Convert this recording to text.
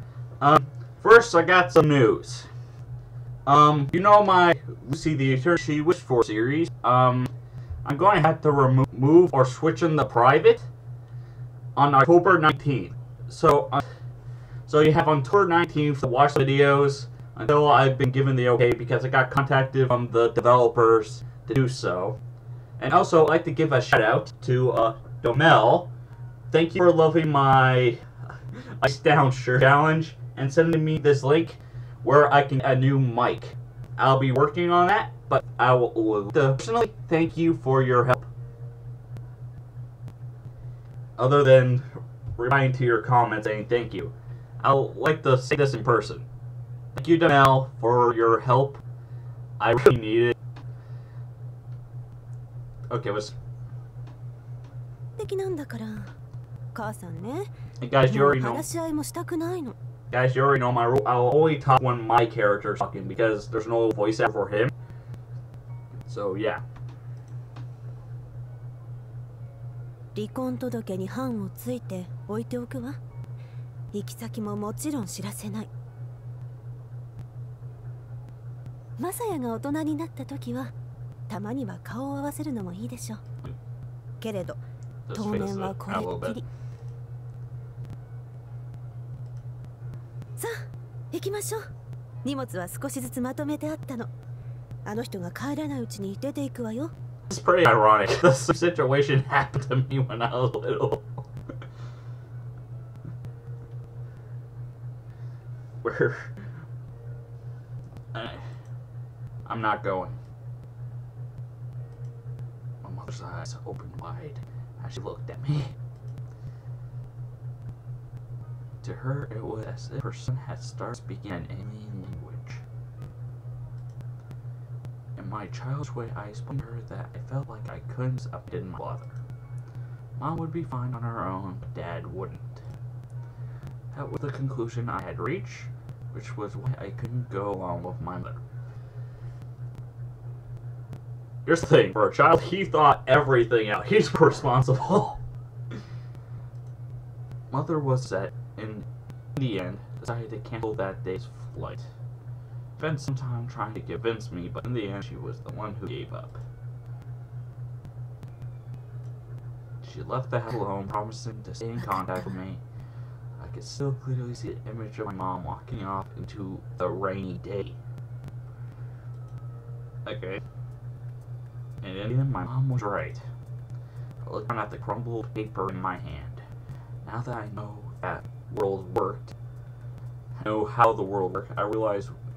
Um, first I got some news. Um, you know my Lucy the Eternity She Wished For series. Um, I'm going to have to remove or switch in the private on October 19th. So, uh, so you have on October 19th to watch the videos until I've been given the okay because I got contacted from the developers to do so. And also, I'd like to give a shout out to uh, Dommel. Thank you for loving my Ice Down Shirt challenge and sending me this link where I can a new mic. I'll be working on that, but I will personally thank you for your help. Other than replying to your comments saying thank you, I'd like to say this in person. Thank you, Danelle, for your help. I really need it. Okay, was. 的なんだから母さんね guys, you already know. 話し合いもしたくないの Guys, you already know my rule. I'll only talk when my character's talking because there's no voice actor for him. So yeah. 離婚届に判をついて置いておくわ行き先ももちろん知らせないマサヤが大人になった時はたまには顔を合わせるのもいいでしょうけれど当面はこれっき.り行きましょう荷物は少しずつまとめてあったのあの人が帰らないうちに出ていくわよ It's pretty ironic. This situation happened to me when I was little. Where I, I'm not going. My mother's eyes opened wide as she looked at me. To her, it was as if a person had started speaking an alien language. In my childish way, I explained to her that I felt like I couldn't update my father. Mom would be fine on her own, but Dad wouldn't. That was the conclusion I had reached, which was why I couldn't go along with my mother. Here's the thing, for a child, he thought everything out. He's responsible. Mother was set, in the end, decided to cancel that day's flight. Spent some time trying to convince me, but in the end, she was the one who gave up. She left the house alone, promising to stay in contact with me. I could still clearly see the image of my mom walking off into the rainy day. Okay. And in the end, my mom was right. I looked down at the crumbled paper in my hand. Now that I know that world worked, know how the world worked, I realize